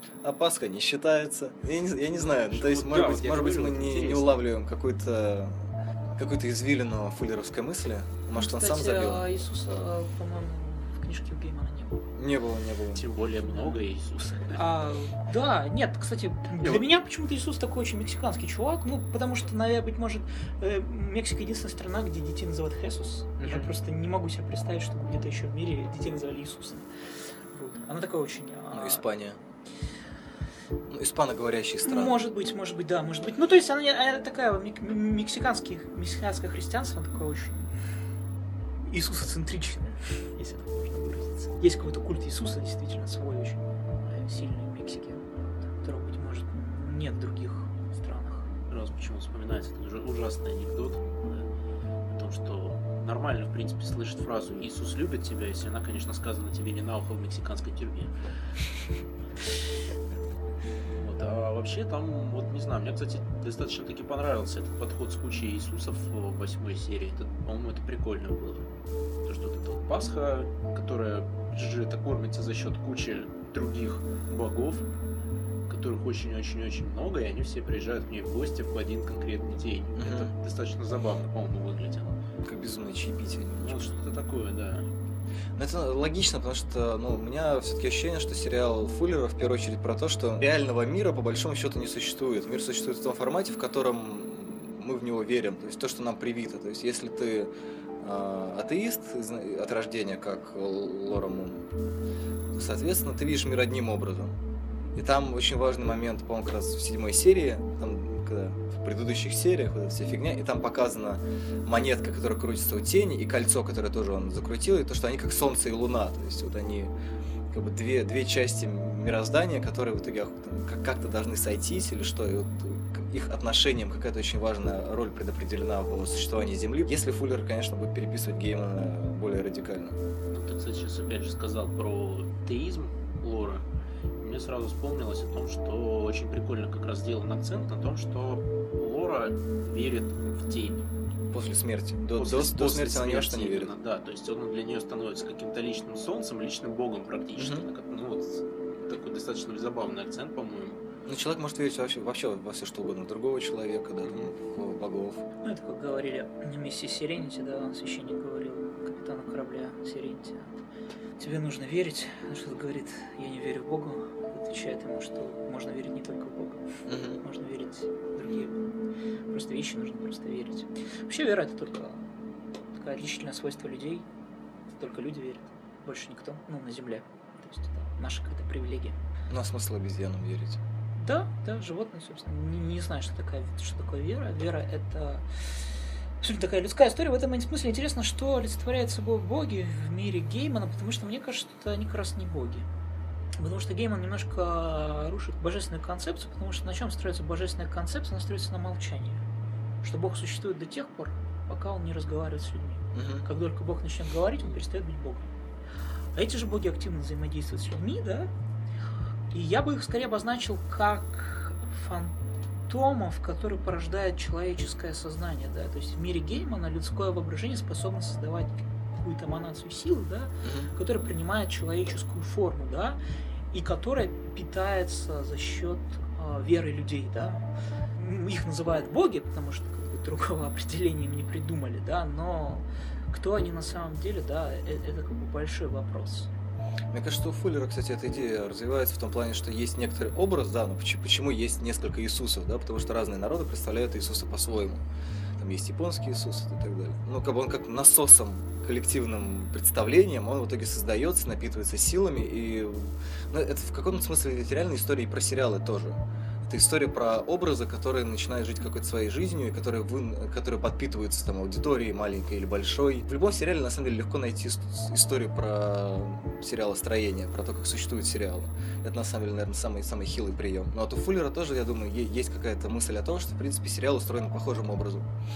А Пасха не считается. Я не, я не знаю. ну, то есть, да, может вот быть, может быть, мы не, не улавливаем какую-то какую-то извилину фуллеровской мысли. Может, он сам забил. а Иисуса, по-моему, в книжке Геймана не было. Не было, не было. Тем более много Иисуса. А, да, нет, кстати, для меня почему-то Иисус такой очень мексиканский чувак, ну, потому что, наверное, быть может, э, Мексика единственная страна, где детей называют Хесус. Я просто не могу себе представить, чтобы где-то еще в мире детей называли Иисусом. Вот. Она такая очень... а, Ну, Испания. Ну, испаноговорящие страны. Может быть, может быть, да, может быть. Ну, то есть она, она такая мек- м- мексиканский, мексиканское христианство, такое очень иисусоцентричное, если так можно выразиться. Есть какой-то культ Иисуса, действительно, свой очень э, сильный в Мексике, которого, быть может, нет в других странах. Раз почему вспоминается этот уже ужасный анекдот да, о том, что нормально, в принципе, слышать фразу «Иисус любит тебя», если она, конечно, сказана тебе не на ухо в мексиканской тюрьме. Вот, а вообще там, вот не знаю, мне, кстати, достаточно таки понравился этот подход с кучей Иисусов в восьмой серии. Это, по-моему, это прикольно было. То, что вот эта вот Пасха, которая это кормится за счет кучи других богов, которых очень-очень-очень много, и они все приезжают к ней в гости в один конкретный день. Мгм. Это достаточно забавно, по-моему, выглядело. Как безумное чаепитие. Ну, что-то такое, да. Но это логично, потому что ну, у меня все-таки ощущение, что сериал Фуллера в первую очередь про то, что реального мира по большому счету не существует. Мир существует в том формате, в котором мы в него верим, то есть то, что нам привито. То есть если ты э, атеист от рождения, как Лора Мун, соответственно, ты видишь мир одним образом. И там очень важный момент, по-моему, как раз в седьмой серии, там, когда предыдущих сериях, вот эта вся фигня, и там показана монетка, которая крутится у тени, и кольцо, которое тоже он закрутил, и то, что они как солнце и луна, то есть вот они как бы две, две части мироздания, которые в итоге как-то должны сойтись или что, и вот к- их отношениям какая-то очень важная роль предопределена в существовании Земли, если Фуллер, конечно, будет переписывать Геймана более радикально. Ну, ты, кстати, сейчас опять же сказал про теизм Лора. Мне сразу вспомнилось о том, что очень прикольно как раз сделан акцент на том, что Лора верит в тень. После смерти. До, После- до, до после смерти она ни во что не верит. именно, Да, то есть он для нее становится каким-то личным солнцем, личным богом практически. Как- Ну, вот такой достаточно забавный акцент, по-моему. Ну, человек может верить вообще, вообще во все что угодно. Другого человека, да, там, в богов. Ну, это как говорили на миссии Сиренити, да, священник говорил капитану корабля Сиренити. Тебе нужно верить. Что говорит, я не верю в Бога. Отвечает ему, что можно верить не только в Бога. Мгм. Можно верить в другие просто вещи, нужно просто верить. Вообще вера это только такое отличительное свойство людей. Только люди верят. Больше никто, ну, на земле. То есть это наша какая-то привилегия. Ну, а смысл обезьянам верить? Да, да, животные, собственно, не, не знаю, что, такая, что такое вера. Вера — это абсолютно такая людская история. В этом смысле интересно, что олицетворяет собой боги в мире Геймана, потому что мне кажется, что они как раз не боги. Потому что Гейман немножко рушит божественную концепцию, потому что на чем строится божественная концепция? Она строится на молчании. Что Бог существует до тех пор, пока он не разговаривает с людьми. Мгм. Как только Бог начнет говорить, он перестает быть Богом. А эти же боги активно взаимодействуют с людьми, да? И я бы их скорее обозначил как фантомов, которые порождает человеческое сознание, да? То есть в мире Геймана людское воображение способно создавать какую-то эманацию силы, да, Мгм. которая принимает человеческую форму, да, и которая питается за счет э, веры людей, да. Их называют боги, потому что как бы, другого определения им не придумали, да, но кто они на самом деле, да, э- это как бы большой вопрос. Мне кажется, у Фуллера, кстати, эта идея развивается в том плане, что есть некоторый образ, да, но поч- почему есть несколько Иисусов, да, потому что разные народы представляют Иисуса по-своему. Там есть японский Иисус и так далее. Ну, как бы он как насосом, коллективным представлением, он в итоге создается, напитывается силами, и ну, это в каком-то смысле ведь история и про сериалы тоже. Это история про образы, которые начинают жить какой-то своей жизнью, и которые, вы, которые подпитываются там аудиторией, маленькой или большой. В любом сериале, на самом деле, легко найти ис- историю про сериалостроение, про то, как существуют сериалы. Это, на самом деле, наверное, самый, самый хилый прием. Но вот у Фуллера тоже, я думаю, есть какая-то мысль о том, что, в принципе, сериал устроен похожим образом.